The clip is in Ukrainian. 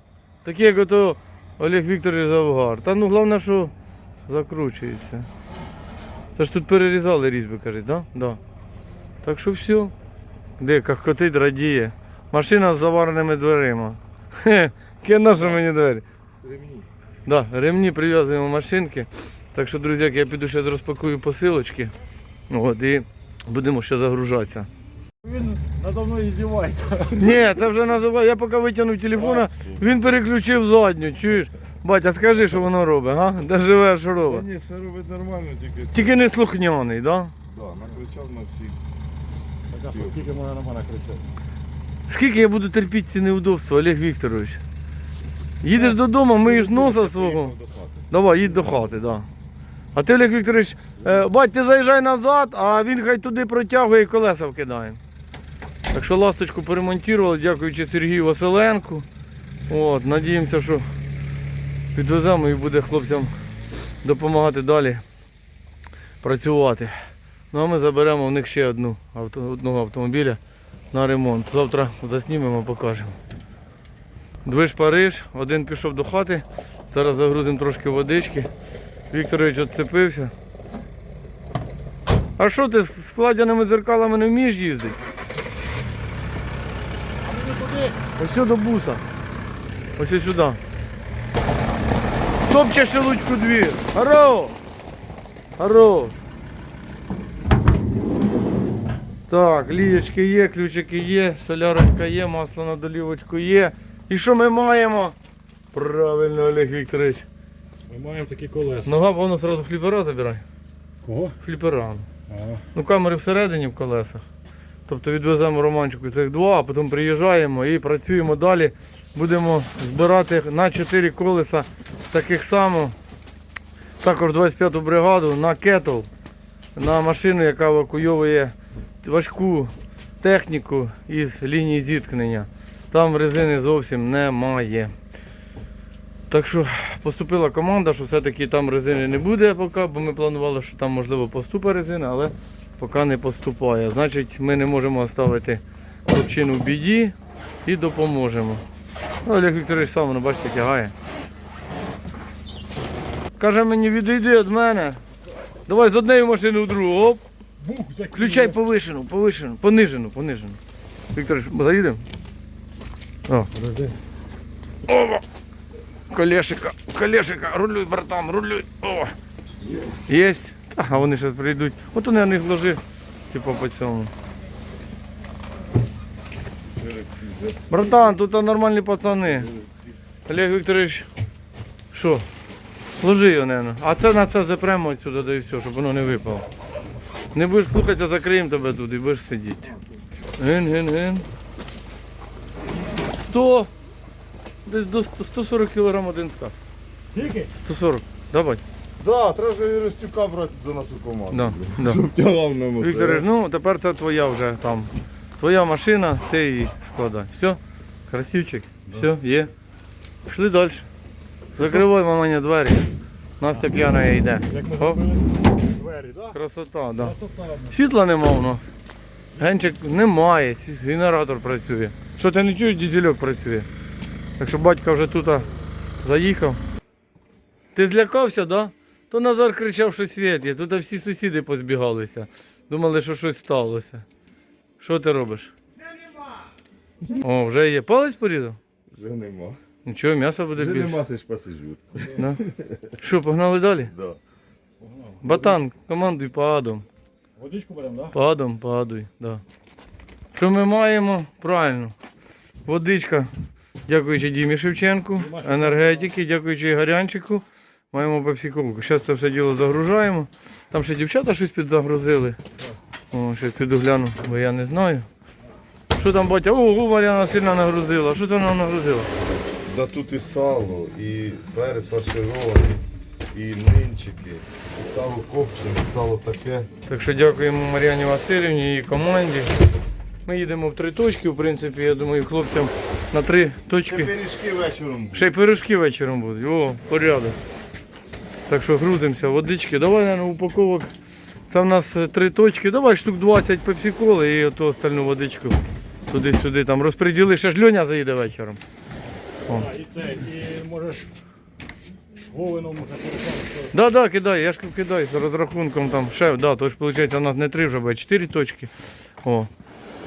Такі як ото Олег Вікторович Завгар. Та ну головне, що закручується. Це ж тут перерізали різьби, кажуть, да? Да. Так що все. Де котить радіє. Машина з завареними дверима. Хе, яке наше мені двері? Ремні. Да, ремні прив'язуємо машинки. Так що, друзі, я піду ще розпакую посилочки. От, і будемо ще загружатися. Він надо мною іздівається. Ні, це вже називає. Я поки витягнув телефона, він переключив задню, чуєш? Батя, скажи, що воно робить, га? Де живе, що Та робить? ні, все робить нормально, тільки це. Тільки не слухняний, да? Да, накричав на всіх. Так, а скільки можна на мене кричати? Скільки я буду терпіти ці неудобства, Олег Вікторович? Їдеш додому, миєш носа свого. Давай, їдь до хати, да. А ти, Олег Вікторович, е, бать, ти заїжджай назад, а він хай туди протягує і колеса вкидає. Так що ласточку поремонтували, дякуючи Сергію Василенку. От, надіємося, що підвеземо і буде хлопцям допомагати далі працювати. Ну а ми заберемо в них ще одну, одного автомобіля на ремонт. Завтра заснімемо, покажемо. Движ Париж, один пішов до хати. Зараз загрузимо трошки водички. Вікторович відцепився. А що ти з складеними дзеркалами не вмієш їздити? Ось сюди до буса. Ось сюди. Топче шелудьку двір. Хорош! Хорош! Так, лієчки є, ключики є, солярочка є, масло на долівочку є. І що ми маємо? Правильно, Олег Вікторович. Ми маємо такі колеса. Нога, воно одразу фліпера забирай. Кого? Фліпера. А, Ну, камери всередині в колесах. Тобто відвеземо романчику цих два, а потім приїжджаємо і працюємо далі. Будемо збирати на 4 колеса таких само. Також 25-ту бригаду на кетл, на машину, яка евакуйовує важку техніку із лінії зіткнення. Там резини зовсім немає. Так що поступила команда, що все-таки там резини не буде поки, бо ми планували, що там можливо поступить резина, але поки не поступає. Значить, ми не можемо оставити хлопчину в біді і допоможемо. Ну, Олег Вікторович сам, ну, бачите, тягає. Каже мені, відійди від мене. Давай з однієї машини в другу. Оп. Бух, закинув. Включай повишену, повишену, понижену, понижену. Вікторович, заїдемо? О, Подожди. колешика, колешика, рулюй, братан, рулюй. О! Єсть. Та, а вони зараз прийдуть. От вони на них ложи, типу по цьому. Братан, тут нормальні пацани. Олег Вікторович, що? Ложи його, наверное. А це на це запремо отсюди, да і все, щоб воно не випало. Не будеш слухатися, закриємо тебе тут і будеш сидіти. Ген, ген, ген. 100. Десь до 140 кг один скат. Скільки? 140. Давай. Да, треба ж Юростюка брати до нас у команду. Да, да. Щоб тягав на мотор. Вікторович, ну тепер це твоя вже там. Твоя машина, ти її складай. Все? Красивчик. Все, є. Пішли далі. Закривай мамані двері. Настя п'яна йде. Як ми зробили двері, так? красота, да. Красота. Світла нема у нас. Генчик немає, сі- генератор працює. Що ти не чуєш, дізельок працює. Так що батько вже тут а, заїхав. Ти злякався, да? То Назар кричав, що світ є. Тут всі сусіди позбігалися. Думали, що щось сталося. Що ти робиш? О, вже є. Палець порізав? Вже нема. Нічого, м'ясо буде Вже більше. нема, сиш посижу. Да? Що, погнали далі? Да. Батан, командуй по адом. Водичку беремо, так? Падом, падуй, да. Що ми маємо? Правильно. Водичка, дякуючи Дімі Шевченку, енергетики, дякуючи Гарянчику. Маємо пепсиковку. Зараз це все діло загружаємо. Там ще дівчата щось підзагрузили. О, щось піду гляну, бо я не знаю. Що там батя? Ого, Мар'яна сильно нагрузила. Що там вона нагрузила? Да тут і сало, і перець фарширований, і млинчики, і сало копчене, і сало таке. Так що дякуємо Мар'яні Васильівні і команді. Ми їдемо в три точки, в принципі, я думаю, хлопцям на три точки. Ще пиріжки вечором. Ще й пиріжки вечором будуть. О, порядок. Так що грузимося, водички. Давай, наверное, упаковок. Це в нас е, три точки. Давай штук 20 пепсиколи і ото остальну водичку туди-сюди там розподіли. Ще ж Льоня заїде вечором. А, і це, і можеш Вовином може переходити. Да, да, кидай, я ж кидаю з розрахунком там ще, да, то ж виходить у нас не три вже, а чотири точки. О.